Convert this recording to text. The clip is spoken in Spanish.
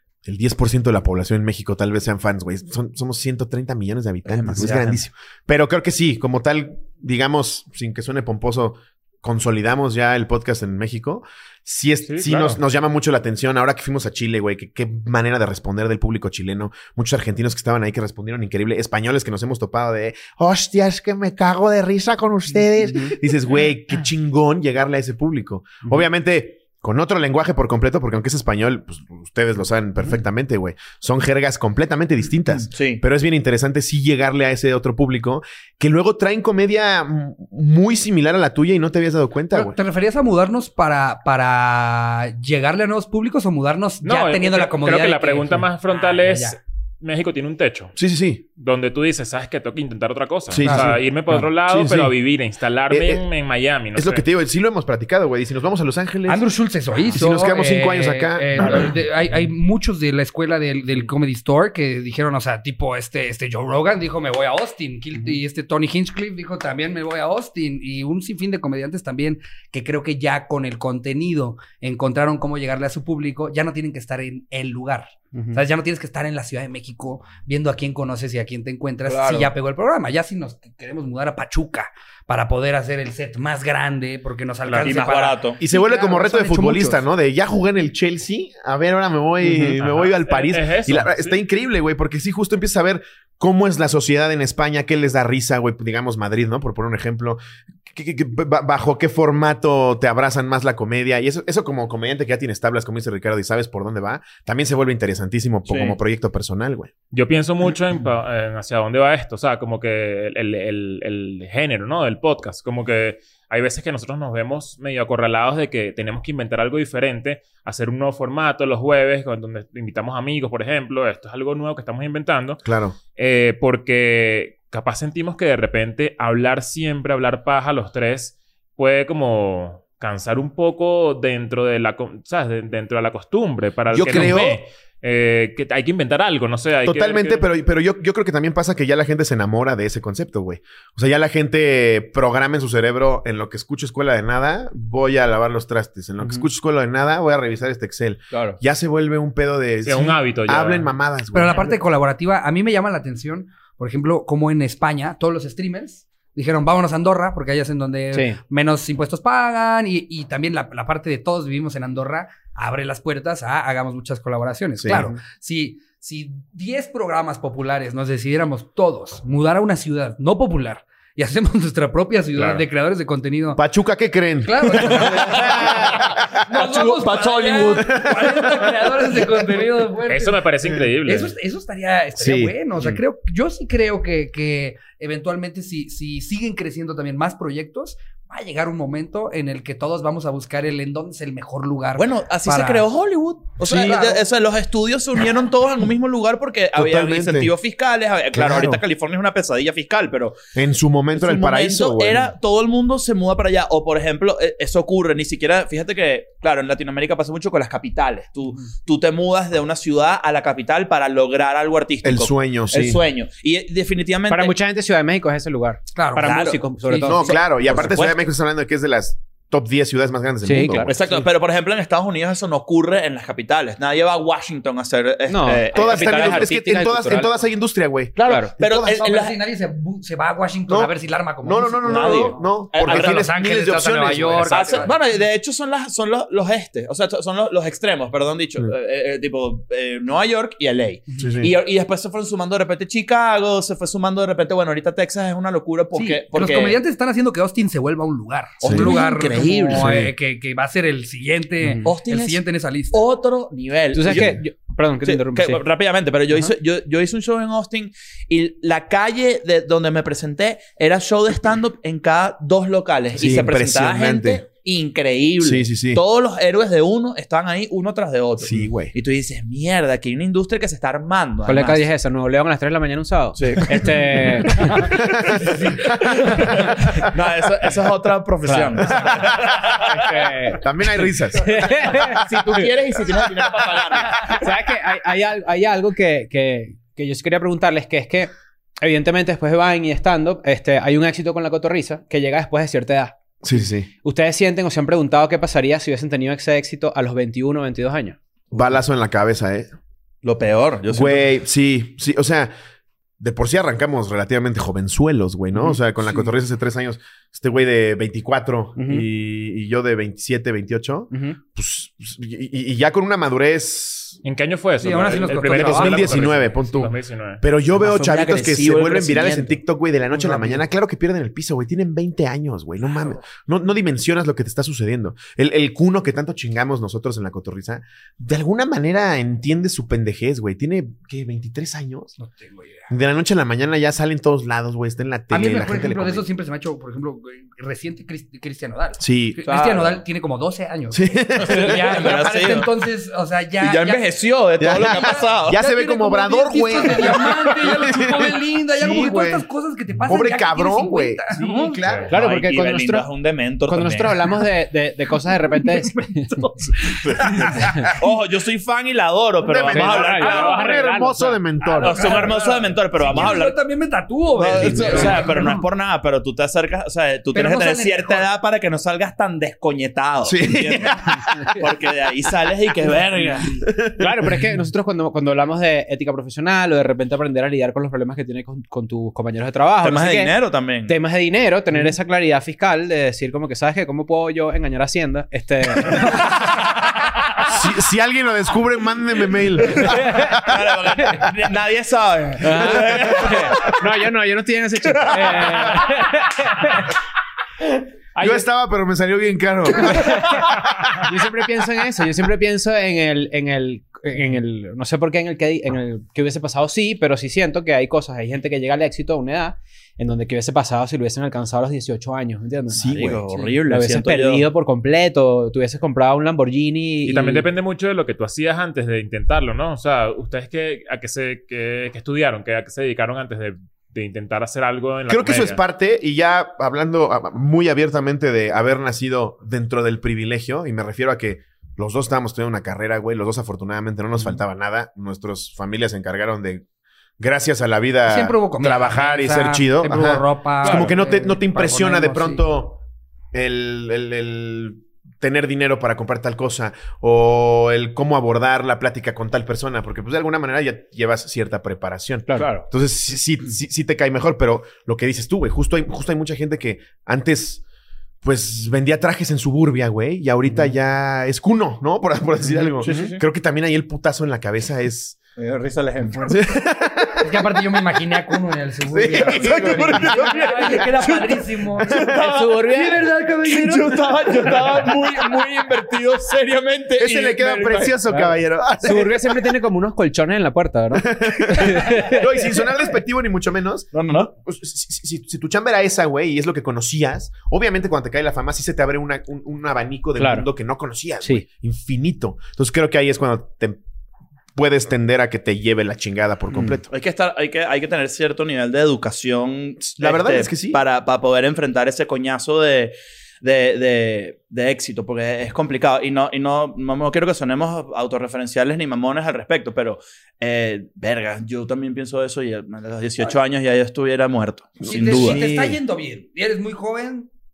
el 10% de la población en México, tal vez sean fans, güey. Son- somos 130 millones de habitantes. güey. Es, demasiada grandísimo. Pero creo que sí, como tal, digamos, sin que suene pomposo, consolidamos ya el podcast en México. Sí, es, Sí, sí claro. nos, nos llama mucho la atención. Ahora que fuimos a Chile, güey, que- qué manera de responder del público chileno. Muchos argentinos que estaban ahí que respondieron increíble. Españoles que nos hemos topado de, hostia, es que me cago de risa con ustedes. Dices, güey, qué chingón llegarle a ese público. Obviamente, con otro lenguaje por completo, porque aunque es español, pues ustedes lo saben perfectamente, güey. Son jergas completamente distintas. Mm, Sí. Pero es bien interesante sí llegarle a ese otro público que luego traen comedia m- muy similar a la tuya y no te habías dado cuenta, Pero, güey. ¿Te referías a mudarnos para, para llegarle a nuevos públicos o mudarnos ya yo teniendo eh, creo- la comodidad? Creo que de la pregunta más frontal Ah, ya, es: ya. México tiene un techo. Sí, sí, sí. Donde tú dices, sabes que tengo que intentar otra cosa. Sí, o sea, sí, irme para otro Sí, lado, sí. pero a vivir, a instalarme Eh, eh, en, en Miami. No es lo que te digo, sí lo hemos platicado, güey. Y si nos vamos a Los Ángeles. Andrew Schultz eso hizo. eh, Si nos quedamos cinco años acá, nada. de- hay, hay muchos de la escuela del, del Comedy Store que dijeron, o sea, tipo este, este Joe Rogan dijo, me voy a Austin. Kil- Y este Tony Hinchcliffe dijo, también me voy a Austin. Y un sinfín de comediantes también que creo que ya con el contenido encontraron cómo llegarle a su público. Ya no tienen que estar en el lugar. Ujú. ¿Sabes? Ya no tienes que estar en la Ciudad de México viendo a quién conoces y a quién te encuentras Claro. si ya pegó el programa. Ya si nos queremos mudar a Pachuca para poder hacer el set más grande porque nos alcanza Y más para- barato. Y se Sí, vuelve claro, como eso reto han de hecho futbolista, muchos. ¿no? De ya jugué en el Chelsea, a ver, ahora me voy, Ujú, me ajá. voy al París. Es- es y la- eso, está sí. increíble, güey, porque sí, justo empiezas a ver cómo es la sociedad en España, qué les da risa, güey, digamos Madrid, ¿no? Por poner un ejemplo, ¿Qué- qué- qué- ba- bajo qué formato te abrazan más la comedia. Y eso, eso como comediante que ya tienes tablas, como dice Ricardo, y sabes por dónde va, también se vuelve interesantísimo po- Sí. como proyecto personal, güey. Yo pienso mucho en, pa- en hacia dónde va esto, o sea, como que el, el- el- el género, ¿no? Del podcast, como que hay veces que nosotros nos vemos medio acorralados de que tenemos que inventar algo diferente, hacer un nuevo formato los jueves, con- donde invitamos amigos, por ejemplo, esto es algo nuevo que estamos inventando, Claro. eh, porque capaz sentimos que de repente hablar siempre, hablar paja los tres, puede como cansar un poco dentro de la, co- ¿sabes? De- dentro de la costumbre para el Yo que nos creo- ve. Eh, que hay que inventar algo, no sé. hay que ver Totalmente, qué- pero, pero yo, yo creo que también pasa que ya la gente se enamora de ese concepto, güey. O sea, ya la gente programa en su cerebro en lo que escucho escuela de nada, voy a lavar los trastes. En lo que Ujú. escucho escuela de nada, voy a revisar este Excel. Claro. Ya se vuelve un pedo de... Sí, un hábito ya. Hablen mamadas, güey. Pero la parte colaborativa, a mí me llama la atención, por ejemplo, como en España, todos los streamers dijeron, vámonos a Andorra, porque allá es en donde Sí. menos impuestos pagan y, y también la, la parte de todos vivimos en Andorra abre las puertas a hagamos muchas colaboraciones. Sí. Claro, si, si 10 programas populares nos decidiéramos todos mudar a una ciudad no popular y hacemos nuestra propia ciudad Claro. de creadores de contenido. Pachuca, ¿qué creen? Claro. Pachu- Pachollywood. 40 creadores de contenido fuertes. Eso me parece increíble. Eh, Eso, eso estaría, estaría Sí. bueno. O sea, Mm. creo, yo sí creo que, que eventualmente si, si siguen creciendo también más proyectos, va a llegar un momento en el que todos vamos a buscar el en dónde es el mejor lugar. Bueno, así Para- se creó Hollywood. O sea, Sí. de- de- o sea, los estudios se unieron todos en un mismo lugar porque había Totalmente. incentivos fiscales. había- claro, Claro. ahorita California es una pesadilla fiscal, pero En su momento en era el su paraíso, momento güey. era todo el mundo se muda para allá. O por ejemplo, e- eso ocurre. Ni siquiera, fíjate que, claro, en Latinoamérica pasa mucho con las capitales. Mm. Tú, tú te mudas de una ciudad a la capital para lograr algo artístico. El sueño, sí. El sueño. Y eh, definitivamente. Para mucha gente Ciudad de México es ese lugar. claro, Para claro. músicos, sobre Sí, todo. No, claro. Y aparte Ciudad de supuesto. México está hablando de que es de las top 10 ciudades más grandes del Sí, mundo. claro. güey. Exacto, pero por ejemplo en Estados Unidos eso no ocurre en las capitales. Nadie va a Washington a hacer. este, No, eh, Todas están- capitales es que artísticas en y todas, en culturales. todas hay industria, güey. Claro, Claro. pero Todas en- son, en pero las- si nadie se, bu- se va a Washington No. a ver si la arma como No, no, no, músico. no, no, Nadie. no, no. Al- Porque al- tienes Los Ángeles, miles de estás a Nueva opciones. güey. York, Exacto. Hace- Exacto. bueno, de hecho Ah, son, las, son los, los este, o sea, son los, los extremos, perdón dicho, Mm. Eh, eh, tipo eh, Nueva York y LA. Sí, sí. Y, y después se fueron sumando de repente Chicago, se fue sumando de repente, bueno, ahorita Texas es una locura Sí, porque... porque Los comediantes están haciendo que Austin se vuelva un lugar. Austin Un es lugar increíble. como, Sí. Mm. eh, que, que va a ser el siguiente, Austin el es- siguiente en esa lista. Otro nivel. Tú sabes Yo- que... yo- Perdón, que Sí, te interrumpí. que- sí. Rápidamente, pero yo hice, yo, yo hice un show en Austin y la calle de donde me presenté era show de stand-up en cada dos locales. y Sí, se presentaba impresionante. gente increíble. Sí, sí, sí. Todos los héroes de uno estaban ahí, uno tras de otro. Sí, güey. Y tú dices, mierda, que hay una industria que se está armando. ¿Cuál de además". calle es esa? ¿Nuevo León a las 3 de la mañana un sábado? Sí. Este... no, eso, eso es otra profesión. este... También hay risas. si tú quieres y si tienes dinero para pagar. ¿Sabes qué? Hay, hay al- hay algo que, que- que yo sí quería preguntarles, que es que, evidentemente, después de Vine y stand-up, este, hay un éxito con la cotorriza que llega después de cierta edad. Sí, sí, sí. ¿Ustedes sienten o se han preguntado qué pasaría si hubiesen tenido ese éxito a los 21 o 22 años? Balazo en la cabeza, ¿eh? Lo peor. Yo siempre- Güey, sí, sí. O sea, de por sí arrancamos relativamente jovenzuelos, güey, ¿no? O sea, con la cotorriza hace tres años, este güey de 24 Ujú. y, y yo de 27, 28, pues, pues, y, y- y ya con una madurez es... ¿En qué año fue eso? Sí, aún así El- nos el costó primer trabajo. episodio de la 2019, pon conferencia. tú. 2019. Pero yo veo Fue muy chavitos que se agresivo el vuelven virales en crecimiento. TikTok, güey, de la noche a la Rápido. mañana. Claro que pierden el piso, güey. Tienen 20 años, güey. No mames. No, no dimensionas lo que te está sucediendo. El, el cuno que tanto chingamos nosotros en la cotorriza, de alguna manera entiende su pendejez, güey. Tiene, ¿qué? 23 años. No tengo idea. De la noche a la mañana ya sale en todos lados, güey. Está en la A tele. mí, la por gente le ejemplo, de eso comenta. siempre se me ha hecho, por ejemplo, güey, reciente Crist- Cristian Nodal. Sí. Cri- Claro. Cristian Nodal tiene como 12 años. Sí. Ya, Pero para sí, este ¿no? entonces, o sea, ya... Ya, ya- envejeció de todo Ya- lo que ha pasado. Ya se ve tiene como Obrador, 10 güey. discos de diamante, ya lo chupó Belinda, ya Sí, como que todas güey. estas cosas que te pasan. Pobre ya que cabrón, tienes güey. 50, Sí, ¿no? claro. Claro, Ay, porque y cuando Belinda nosotros- es un dementor Cuando también. nosotros hablamos de, de- de cosas de repente... Ojo, yo soy fan y la adoro, pero vamos a Dementor. hablar. Ah, claro, un vas a arreglar, hermoso o sea. de mentor. Ah, No, son hermosos dementores, pero vamos a hablar. Yo también me tatúo, No, güey. eso- o sea, pero no es por nada, pero tú te acercas, o sea, tú Pero tienes no que tener sale cierta mejor. edad para que no salgas tan descoñetado. Sí. ¿entiendes? Porque de ahí sales y que verga. Claro, pero es que nosotros cuando, cuando hablamos de ética profesional o de repente aprender a lidiar con los problemas que tienes con, con tus compañeros de trabajo. no Temas sé de qué, dinero también. Temas de dinero, tener esa claridad fiscal de decir como que, ¿sabes qué? ¿Cómo puedo yo engañar a Hacienda? Este... Si, si alguien lo descubre, mándenme mail. Claro, porque nadie sabe. Ah. no, yo no, yo no estoy en ese chiste. Eh, Ay, Yo yo- estaba, pero me salió bien caro. Yo siempre pienso en eso. Yo siempre pienso en el, en el, en el, no sé por qué, en el que, en el que hubiese pasado sí, pero sí siento que hay cosas. Hay gente que llega al éxito a una edad en donde que hubiese pasado si lo hubiesen alcanzado a los 18 años, ¿me entiendes? Sí, güey. Digo, Lo horrible. hubieses siento yo. perdido por completo. Tú hubieses comprado un Lamborghini. Y también depende mucho de lo que tú hacías antes de intentarlo, ¿no? O sea, ¿ustedes qué, a qué se qué, qué estudiaron? Qué, ¿A qué se dedicaron antes de, de intentar hacer algo en la Creo que eso es comedia? parte, y ya hablando ah, muy abiertamente de haber nacido dentro del privilegio, y me refiero a que los dos estábamos teniendo una carrera, güey, los dos afortunadamente no nos faltaba nada, nuestras familias se encargaron de, gracias a la vida, Siempre hubo comida. trabajar y O sea, ser chido. Siempre Ajá. hubo ropa. Es como que no te, no te eh, impresiona de para ponernos, pronto el, el- el tener dinero para comprar tal cosa o el cómo abordar la plática con tal persona, porque pues de alguna manera ya llevas cierta preparación. Claro. Entonces sí, sí, sí- sí te cae mejor, pero lo que dices tú, güey, justo hay, justo hay mucha gente que antes pues vendía trajes en suburbia, güey, y ahorita ya es cuno, ¿no? Por, por decir algo. Creo que también ahí el putazo en la cabeza es... Me dio risa el ejemplo. sí. Es que aparte yo me imaginé a Kuno en el seguro. Sí, exacto, porque Ay, que era padrísimo. estaba- El suburbia. Sí, ¿verdad, caballero? Yo estaba, yo estaba muy, muy invertido seriamente. Ese y le queda me- precioso, Claro. caballero. Suburbia siempre tiene como unos colchones en la puerta, ¿verdad? No, y sin sonar despectivo ni mucho menos, No, no, no. pues, si, si- si- si tu chamba era esa, güey, y es lo que conocías, obviamente cuando te cae la fama sí se te abre una- un, un abanico del Claro. mundo que no conocías, Sí. güey, infinito. Entonces creo que ahí es cuando te puedes tender a que te lleve la chingada Mm. por completo. Hay que, estar, hay, que, hay que tener cierto nivel de educación. este, La verdad es que sí. Para, para poder enfrentar ese coñazo de, de, de, de éxito, porque es complicado. Y no, y no, no, no quiero que sonemos autorreferenciales ni mamones al respecto, pero, eh, verga, yo también pienso eso y a los 18 años ya yo estuviera muerto, Si sin te, duda. si te está yendo bien y eres muy joven,